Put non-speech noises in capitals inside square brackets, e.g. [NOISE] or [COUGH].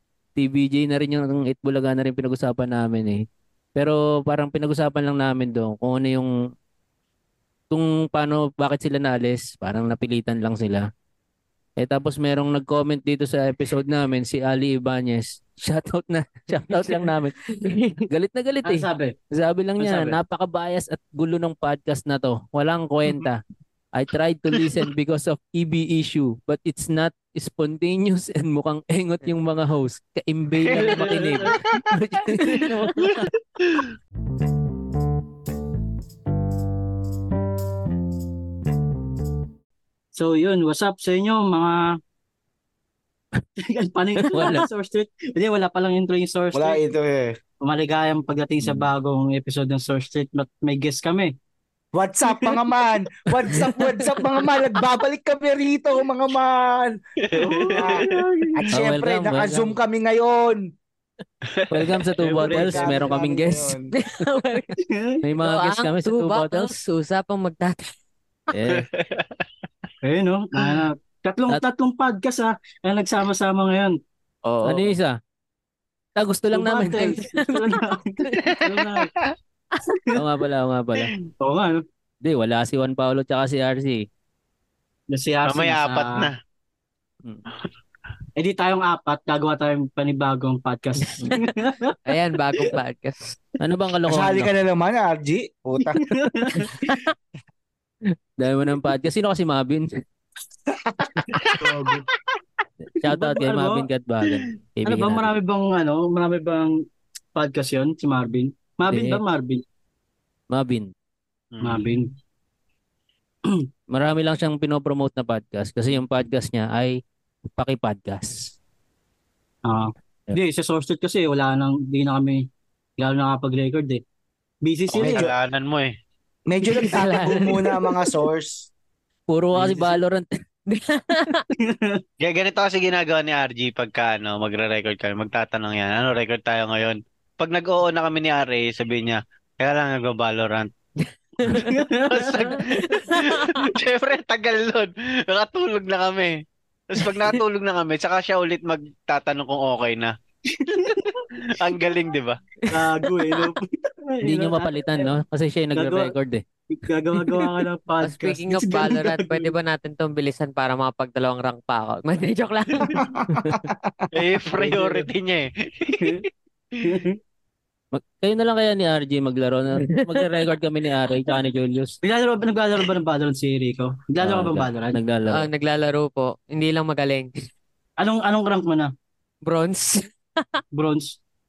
TBJ na rin yung ang Itbulaga na rin pinag-usapan namin eh. Pero parang pinag-usapan lang namin doon kung ano yung kung paano bakit sila naalis, parang napilitan lang sila. Eh tapos merong nag-comment dito sa episode namin si Ali Ibanez. [LAUGHS] Shoutout na, shoutout lang namin. Galit na galit Ano eh. sabi? Sabi lang Ano niya, sabi? napaka-bias at gulo ng podcast na to. Walang kwenta. I tried to listen because of EB issue, but it's not spontaneous [LAUGHS] and mukhang engot yung mga host. Kaimbay lang [LAUGHS] makinig. So yun, what's up sa inyo mga [LAUGHS] Paano yung [LAUGHS] Wala. Source Street? Hindi, wala palang intro yung Source Wala Street. ito eh. Maligayang pagdating Hmm. sa bagong episode ng Source Street. But may guest [LAUGHS] kami. What's up mga man? What's up, what's up mga man? Nagbabalik kami rito mga man. [LAUGHS] Ah, At Oh, syempre, welcome, naka-zoom kami ngayon. Welcome sa Two Welcome Bottles. Welcome Meron kaming namin guest. ngayon. [LAUGHS] May mga So, guest ang kami sa two Two Bottles. Usapang magtata. Eh, Ayun no? Na, tatlong, Ah. Tat- tatlong podcast ah, na nagsama-sama ngayon. [LAUGHS] Oo. Ano yung isa? Ah, gusto lang Two namin. bottles. [LAUGHS] Gusto lang namin. Gusto lang namin. Oo nga pala, oo nga pala. Oo nga, no? Hindi, wala si Juan Paolo tsaka si RC. Na si Arsenal Mamaya sa- apat na. Eh di tayong apat, gagawa tayong panibagong podcast. [LAUGHS] Ayan, bagong podcast. Ano bang kalokohan? Kasali no? ka na naman, RG. Puta. Dahil mo ng podcast. Sino kasi Mabin? Gago. Shoutout kay Ano? Mabin Katbagan. ano ba, marami bang ano, marami bang podcast yon si Marvin? Marvin Hindi. ba Marvin? Mabin. Mm. Marvin. Marami lang siyang pinopromote na podcast kasi yung podcast niya ay Paki-podcast. Ah. Hindi, sa source Street kasi wala nang hindi na kami lalo nakapag-record eh. Busy Okay, sila eh. medyo- Kasalanan mo eh. Medyo nagtatago muna ang mga source. Puro kasi Busy siya. [LAUGHS] Valorant. Kaya ganito kasi ginagawa ni RG pagka ano, magre-record kami, magtatanong yan, ano, record tayo ngayon. Pag nag-oo na kami ni RA, sabihin niya, kaya lang nag-Valorant. [LAUGHS] eh. Tapos nag- Siyempre, tagal nun. Nakatulog na kami. Tapos pag nakatulog na kami, saka siya ulit magtatanong kung okay [LAUGHS] na. Ang galing, di ba? [LAUGHS] Gago eh. no? Hindi niyo mapalitan, no? Kasi siya yung nagre-record eh. Gagawa-gawa ka ng Oh, podcast. speaking of Valorant, pwede Hmm. ba natin tong bilisan para makapagdalawang rank pa ako? [LAUGHS] Hindi, joke lang. Eh, priority niya eh. eh. Mag- kayo na lang kaya ni RJ maglaro. Na, magre-record kami ni Ari tsaka ni Julius. Naglalaro ba, naglalaro ba ng Valorant si Rico? Naglalaro ka ba Ah, ng Valorant? Naglalaro. Ah, naglalaro po. Hindi lang magaling. Anong anong rank mo na? Bronze. Bronze?